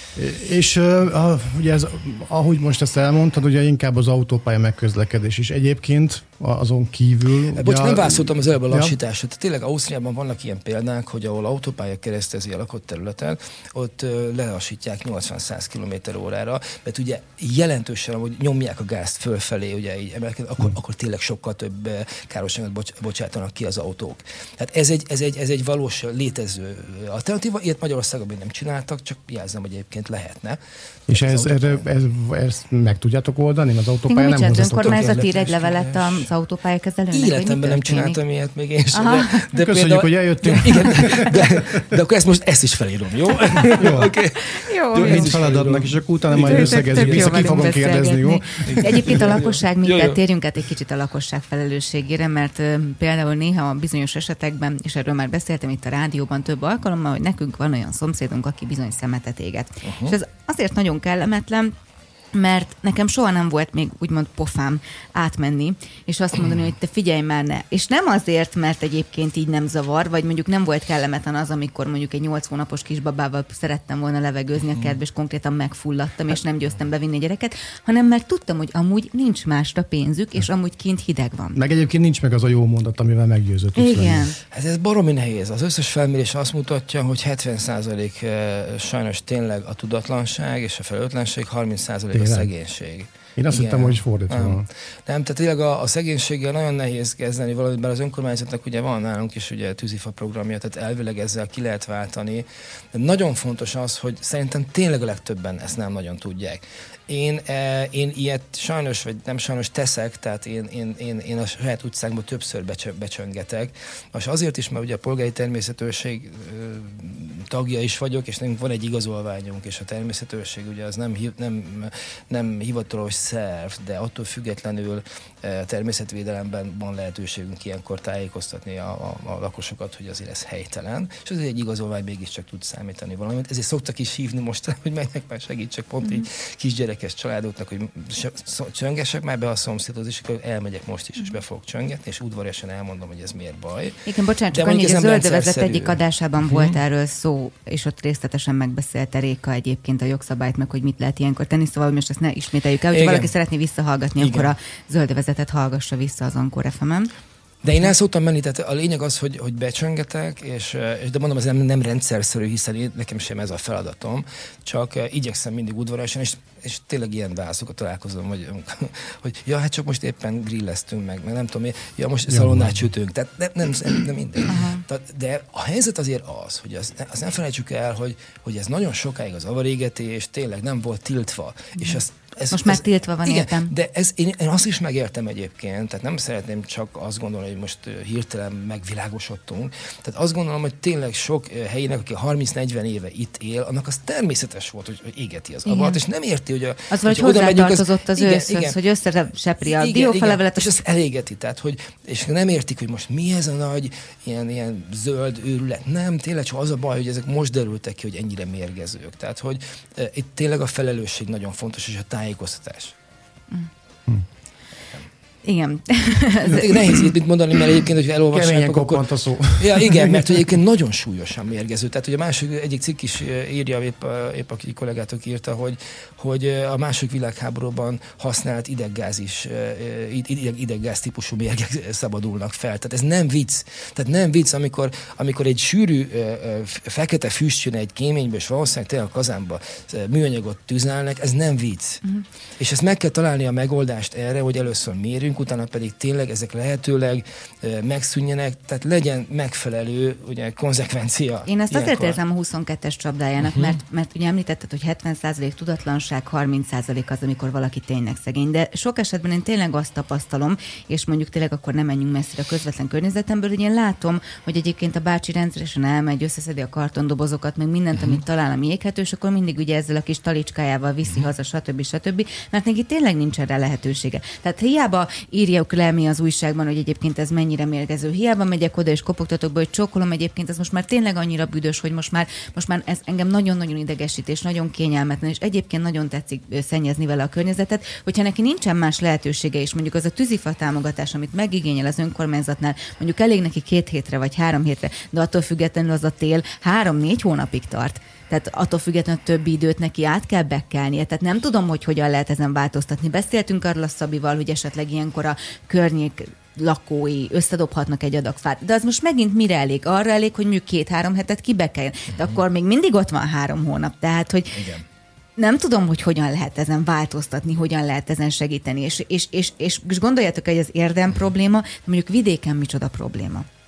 És uh, ugye ez, ahogy most ezt elmondtad, ugye inkább az autópálya megközlekedés is. Egyébként azon kívül... Bocs, a- nem válaszoltam az előbb a Ja. lassításra. Tehát tényleg Ausztriában vannak ilyen példák, hogy ahol autópálya keresztezi a lakott területen, ott lelassítják 80-100 km órára, mert ugye jelentősen, hogy nyomják a gázt fölfelé, ugye így emelkedve, akkor, akkor tényleg sokkal több ö, károsságot bocs, bocsátanak ki az autók. Tehát ez egy, ez egy, ez egy valós létező alternatíva, ilyet Magyarországon még nem csináltak, csak jelzem, hogy egyébként lehetne. És ez, erre, ez, ezt meg tudjátok oldani? Az autópálya Mit nem hozzászokott. önkormányzat ír egy levelet tudás. Az autópályakezelőnek? Életemben nem csináltam ilyet még én sem. Aha. De, de Köszönjük, hogy eljöttél. Igen, de, de akkor ezt most ezt is felírom, jó? Jó. okay. Jó, Jó, jó. Mint feladatnak, és akkor utána majd összegezzük, vissza ki fogom kérdezni, jó? Egyébként a lakosság jó. térjünk át egy kicsit a lakosság felelősségére, mert például néha a bizonyos esetekben, és erről már beszéltem itt a rádióban több alkalommal, hogy nekünk van olyan szomszédunk, aki bizony szemetet éget. Uh-huh. És ez azért nagyon kellemetlen, mert nekem soha nem volt még úgymond pofám átmenni, és azt mondani, hogy te figyelj már ne. És nem azért, mert egyébként így nem zavar, vagy mondjuk nem volt kellemetlen az, amikor mondjuk egy 8 hónapos kisbabával szerettem volna levegőzni a kertbe, és konkrétan megfulladtam, és nem győztem bevinni a gyereket, hanem mert tudtam, hogy amúgy nincs másra pénzük, és amúgy kint hideg van. Meg egyébként nincs meg az a jó mondat, amivel meggyőzött. Igen. Hát ez baromi nehéz. Az összes felmérés azt mutatja, hogy 70% eh, sajnos tényleg a tudatlanság, és a felelőtlenség, 30% a Tényleg? szegénység. Én azt hittem, hogy fordítva nem. Nem, tehát tényleg a, a szegénységgel nagyon nehéz kezdeni valamit, bár az önkormányzatnak ugye van nálunk is ugye tűzifa programja, tehát elvileg ezzel ki lehet váltani. De nagyon fontos az, hogy szerintem tényleg a legtöbben ezt nem nagyon tudják. Én, eh, én ilyet sajnos, vagy nem sajnos teszek, tehát én, én, én, én a saját utcánkban többször becsö, becsöngetek. Most azért is, mert ugye a polgári természetőrség tagja is vagyok, és nekünk van egy igazolványunk, és a természetőrség ugye az nem, nem, nem hivatalos szerv, de attól függetlenül eh, természetvédelemben van lehetőségünk ilyenkor tájékoztatni a, a, a lakosokat, hogy azért ez helytelen, és azért egy igazolvány mégiscsak tud számítani valamit. Ezért szoktak is hívni most, hogy menjek már segítsek pont így kisgyerekes családoknak, hogy csöngessek már be a szomszédhoz, és akkor elmegyek most is, és be fogok csöngetni, és udvariasan elmondom, hogy ez miért baj. Igen, bocsánat, csak annyi, hogy a zöldövezet egyik adásában volt erről szó, és ott részletesen megbeszélte Réka egyébként a jogszabályt, meg hogy mit lehet ilyenkor tenni, szóval most ezt ne ismételjük el. Igen. valaki szeretné visszahallgatni, Igen. akkor a zöldövezetet hallgassa vissza az Ankor fm De én el szoktam menni, tehát a lényeg az, hogy, hogy becsöngetek, és, eh, és de mondom, ez nem, nem rendszerszerű, hiszen én, nekem sem ez a feladatom, csak eh, igyekszem mindig udvariasan, és, és tényleg ilyen válaszokat találkozom, hogy, hogy ja, hát csak most éppen grilleztünk meg, meg nem tudom én, ja, most szalonnát sütünk, tehát nem, nem, nem, nem mindegy. Tehát, de a helyzet azért az, hogy azt, azt nem felejtsük el, hogy, hogy ez nagyon sokáig az avarégetés tényleg nem volt tiltva, és azt ez, Most már tiltva van, igen, értem. De ez, én, én azt is megértem egyébként, tehát nem szeretném csak azt gondolni, hogy most hirtelen megvilágosodtunk. Tehát azt gondolom, hogy tényleg sok helyének, aki 30-40 éve itt él, annak az természetes volt, hogy, hogy égeti az abat, és nem érti, hogy a, az hogy hozzátartozott az, az őszhöz, hogy összesepri a diófalevelet. És az elégeti, tehát hogy, és nem értik, hogy most mi ez a nagy ilyen, ilyen zöld őrület. Nem, tényleg csak az a baj, hogy ezek most derültek ki, hogy ennyire mérgezők. Tehát, hogy e, itt tényleg a felelősség nagyon fontos, és a aí com essa taxa. Hum. Igen. Nehéz itt mit mondani, mert egyébként, hogy elolvassák. Akkor... a szó. Ja, igen, mert egyébként nagyon súlyosan mérgező. Tehát, hogy a másik, egyik cikk is írja, épp, épp aki kollégátok írta, hogy, hogy a második világháborúban használt ideggáz is, ideg, ideggáz típusú mérgek szabadulnak fel. Tehát ez nem vicc. Tehát nem vicc, amikor, amikor egy sűrű fekete füst jön egy kéményből, és valószínűleg tényleg a kazánba műanyagot tüzelnek, ez nem vicc. Uh-huh. És ezt meg kell találni a megoldást erre, hogy először mérünk, lépünk, utána pedig tényleg ezek lehetőleg megszűnjenek, tehát legyen megfelelő ugye, konzekvencia. Én ezt azért érzem a 22-es csapdájának, uh-huh. mert, mert ugye említetted, hogy 70% tudatlanság, 30% az, amikor valaki tényleg szegény. De sok esetben én tényleg azt tapasztalom, és mondjuk tényleg akkor nem menjünk messzire a közvetlen környezetemből, hogy én látom, hogy egyébként a bácsi rendszeresen elmegy, összeszedi a kartondobozokat, meg mindent, amit talál, ami éghető, és akkor mindig ugye ezzel a kis talicskájával viszi uh-huh. haza, stb. stb. Mert neki tényleg nincs erre lehetősége. Tehát hiába írjuk le mi az újságban, hogy egyébként ez mennyire mérgező. Hiába megyek oda és kopogtatok be, hogy csókolom egyébként, ez most már tényleg annyira büdös, hogy most már, most már ez engem nagyon-nagyon idegesít, és nagyon kényelmetlen, és egyébként nagyon tetszik szennyezni vele a környezetet, hogyha neki nincsen más lehetősége, és mondjuk az a tűzifa támogatás, amit megigényel az önkormányzatnál, mondjuk elég neki két hétre vagy három hétre, de attól függetlenül az a tél három-négy hónapig tart. Tehát attól függetlenül többi időt neki át kell bekelnie. Tehát nem tudom, hogy hogyan lehet ezen változtatni. Beszéltünk arról a Szabival, hogy esetleg ilyenkor a környék lakói összedobhatnak egy adag fát. De az most megint mire elég? Arra elég, hogy mondjuk két-három hetet kibekeljen. De uh-huh. akkor még mindig ott van három hónap. Tehát, hogy Igen nem tudom, hogy hogyan lehet ezen változtatni, hogyan lehet ezen segíteni. És, és, és, és, és gondoljátok, hogy az érdem probléma, mondjuk vidéken micsoda probléma.